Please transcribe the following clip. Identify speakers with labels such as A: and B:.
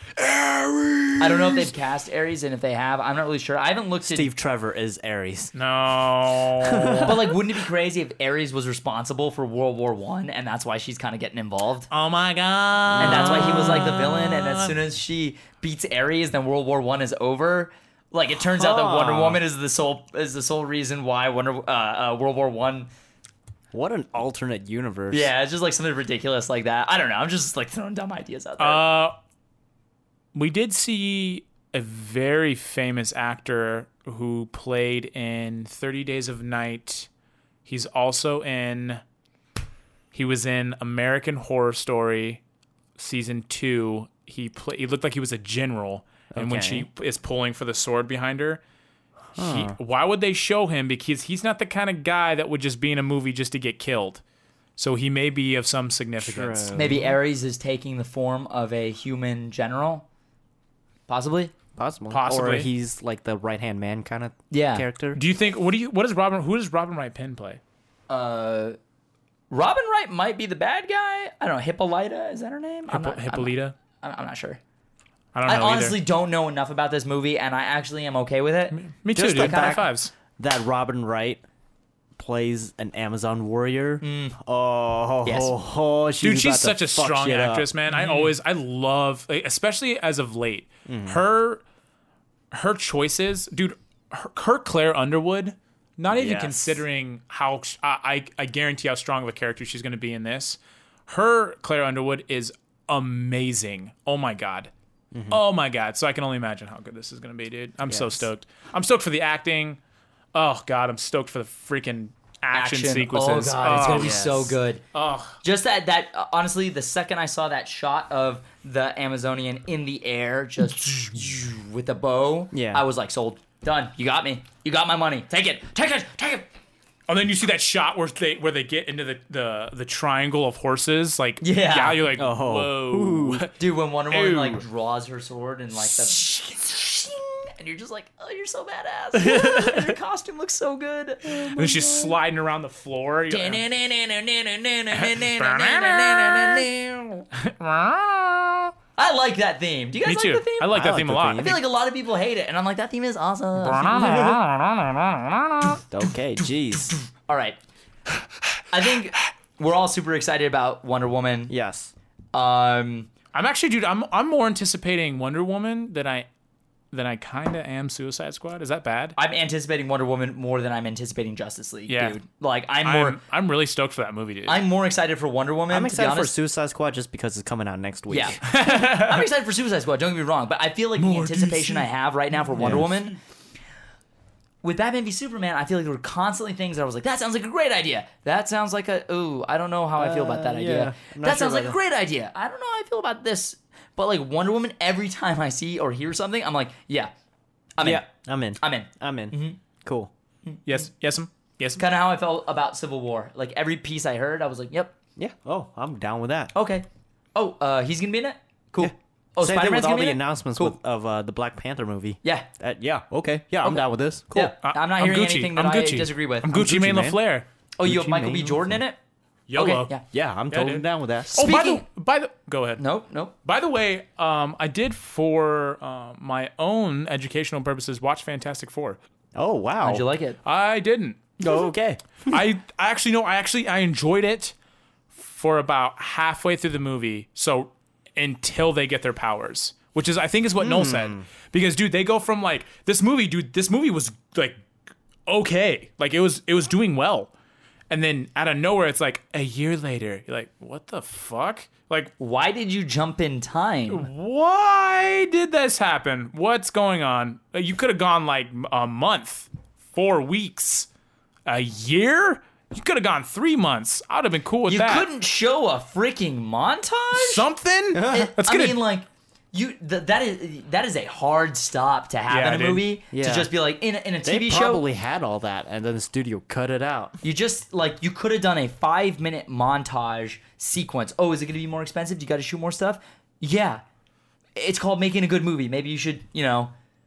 A: I don't know if they've cast Ares, and if they have, I'm not really sure. I haven't looked at.
B: Steve Trevor is Ares.
C: No.
A: But like, wouldn't it be crazy if Ares was responsible for World War One, and that's why she's kind of getting involved,
C: oh my god.
A: and that's why he was like the villain, and as soon as she beats Ares, then World War One is over. Like, it turns out that Wonder
B: Huh.
A: Woman is the sole is the sole reason why Wonder uh, uh, World War One
B: What an alternate universe.
A: Yeah, it's just like something ridiculous like that. I don't know. I'm just like throwing dumb ideas out there.
C: Uh, we did see a very famous actor who played in 30 Days of Night. He's also in he was in American Horror Story season 2. He play, he looked like he was a general and when she
B: Okay.
C: is pulling for the sword behind her he, why would they show him because he's not the kind of guy that would just be in a movie just to get killed. So he may be of some significance.
B: True.
A: Maybe Ares is taking the form of a human general, possibly.
B: Possible. Or
C: Possibly.
B: he's like the right hand man kind of
A: Yeah.
B: character.
C: Do you think what do you what does Robin who does Robin Wright Penn play?
A: Uh, Robin Wright might be the bad guy. I don't know. Hippolyta is that her name? I'm
C: Hippo-
A: not, I'm,
C: Hippolyta?
A: I'm- I'm not sure.
C: I don't know
A: I honestly
C: either.
A: don't know enough about this movie, and I actually am okay with it.
C: Me too,
B: Just
C: dude.
B: the
C: High
B: fact-
C: fives.
B: that Robin Wright plays an Amazon warrior. Oh,
A: Yes.
B: ho, ho, she's
C: Dude, she's
B: about
C: such
B: to
C: a
B: fuck
C: strong
B: shit up.
C: actress, man.
A: Mm-hmm.
C: I always I love like, especially as of late.
B: Mm-hmm.
C: Her her choices, dude, her, her Claire Underwood, not even
B: Yes.
C: considering how I, I I guarantee how strong of a character she's going to be in this. Her Claire Underwood is amazing. Oh my god. Oh my god. So I can only imagine how good this is going to be, dude. I'm so
B: Mm-hmm. Yes.
C: stoked. I'm stoked for the acting. Oh god, I'm stoked for the freaking action, sequences.
A: Oh god, it's gonna be
B: yes.
A: so good.
C: Oh.
A: Just that that uh, honestly, the second I saw that shot of the Amazonian in the air, just with the bow,
B: Yeah.
A: I was like sold. Done. You got me. You got my money. Take it. Take it. Take it.
C: And then you see that shot where they where they get into the the, the triangle of horses, like
A: Yeah.
C: you're like
B: Oh.
C: whoa,
A: Dude, when Wonder Woman
C: Ew.
A: like draws her sword and like the and you're just like, oh, you're so badass. And your costume looks so good.
C: and then she's sliding around the floor. You're like,
A: I like that theme. Do you guys
C: Me
A: like
C: too.
A: the theme?
C: I like
B: I
C: that
B: like
C: theme a
B: the
C: lot.
A: I feel like a lot of people hate it, and I'm like, that theme is awesome.
B: Okay, jeez.
A: all right. I think we're all super excited about Wonder Woman.
B: yes.
A: Um,
C: I'm actually, dude, I'm I'm more anticipating Wonder Woman than I then I kind of am Suicide Squad. Is that bad?
A: I'm anticipating Wonder Woman more than I'm anticipating Justice League,
C: Yeah.
A: dude. Like I'm more I'm,
C: I'm, I'm really stoked for that movie, dude.
A: more excited for Wonder Woman.
B: I'm excited
A: to be
B: for
A: honest.
B: Suicide Squad just because it's coming out next week.
A: Yeah. I'm excited for Suicide Squad, don't get me wrong, but I feel like the
C: More
A: anticipation
C: DC.
A: I have right now for Wonder
B: Yes.
A: Woman. With Batman v Superman, I feel like there were constantly things that I was like, that sounds like a great idea. That sounds like a, ooh, I don't know how I feel about that
B: Uh, yeah.
A: idea.
B: I'm
A: That
B: not sure
A: sounds like a
B: about
A: great idea. I don't know how I feel about this. But like Wonder Woman, every time I see or hear something, I'm like, yeah, I'm
B: yeah.
A: in.
B: I'm in.
A: I'm in.
B: I'm in. Cool.
C: yes, yes, um, yes. um.
A: Kind of how I felt about Civil War. Like every piece I heard, I was like, yep,
B: Yeah. Oh, I'm down with that.
A: okay. Oh, uh, he's going to be in it? Cool.
B: Yeah.
A: Oh,
B: Same
A: Spider
B: thing with
A: Man's
B: all
A: going to
B: the
A: be in it?
B: announcements with, of uh, the Black Panther movie.
A: Yeah. "Oh,
B: That- yeah. Okay. Yeah, I'm down with this. Cool.
A: Yeah.
C: I-
A: I'm not hearing anything that
C: I'm
A: I
C: Gucci.
A: disagree with.
C: I'm
A: I'm
C: Gucci,
B: Gucci,
C: Mane
B: man.
C: LaFlair.
A: Oh, you have
B: Gucci
A: Michael B.
B: Mane.
A: Jordan in it?
C: YOLO.
A: yeah.
B: Yeah, I'm totally
C: dude.
B: down with that.
C: Oh, by the
A: Speaking-
C: by the go ahead.
A: Nope, nope.
C: By the way, um, I did for uh, my own educational purposes watch Fantastic Four.
B: Oh, wow.
A: Did you like it?
C: I didn't.
B: Oh, okay.
C: I, I actually no. I actually I enjoyed it for about halfway through the movie. So until they get their powers, which is I think is what Noel said. Because dude, they go from like this movie, dude. This movie was like okay, like it was it was doing well, and then out of nowhere, it's like a year later. You're like, what the fuck? Like
A: Why did you jump in time?
C: why did this happen? What's going on? Uh, You could have gone like m- a month, four weeks, a year. You could have gone three months. I'd have been cool with
A: You
C: that.
A: couldn't show a freaking montage?
C: something. That's
A: I
C: gonna.
A: mean, like, you th- that is that is a hard stop to have
C: Yeah,
A: in a
C: dude.
A: movie to
B: Yeah.
A: just be like in a, in a
B: They
A: TV show.
B: probably had all that, and then the studio cut it out.
A: You just like you could have done a five minute montage sequence. Oh, is it going to be more expensive? Do you got to shoot more stuff? Yeah, it's called making a good movie. Maybe you should, you know,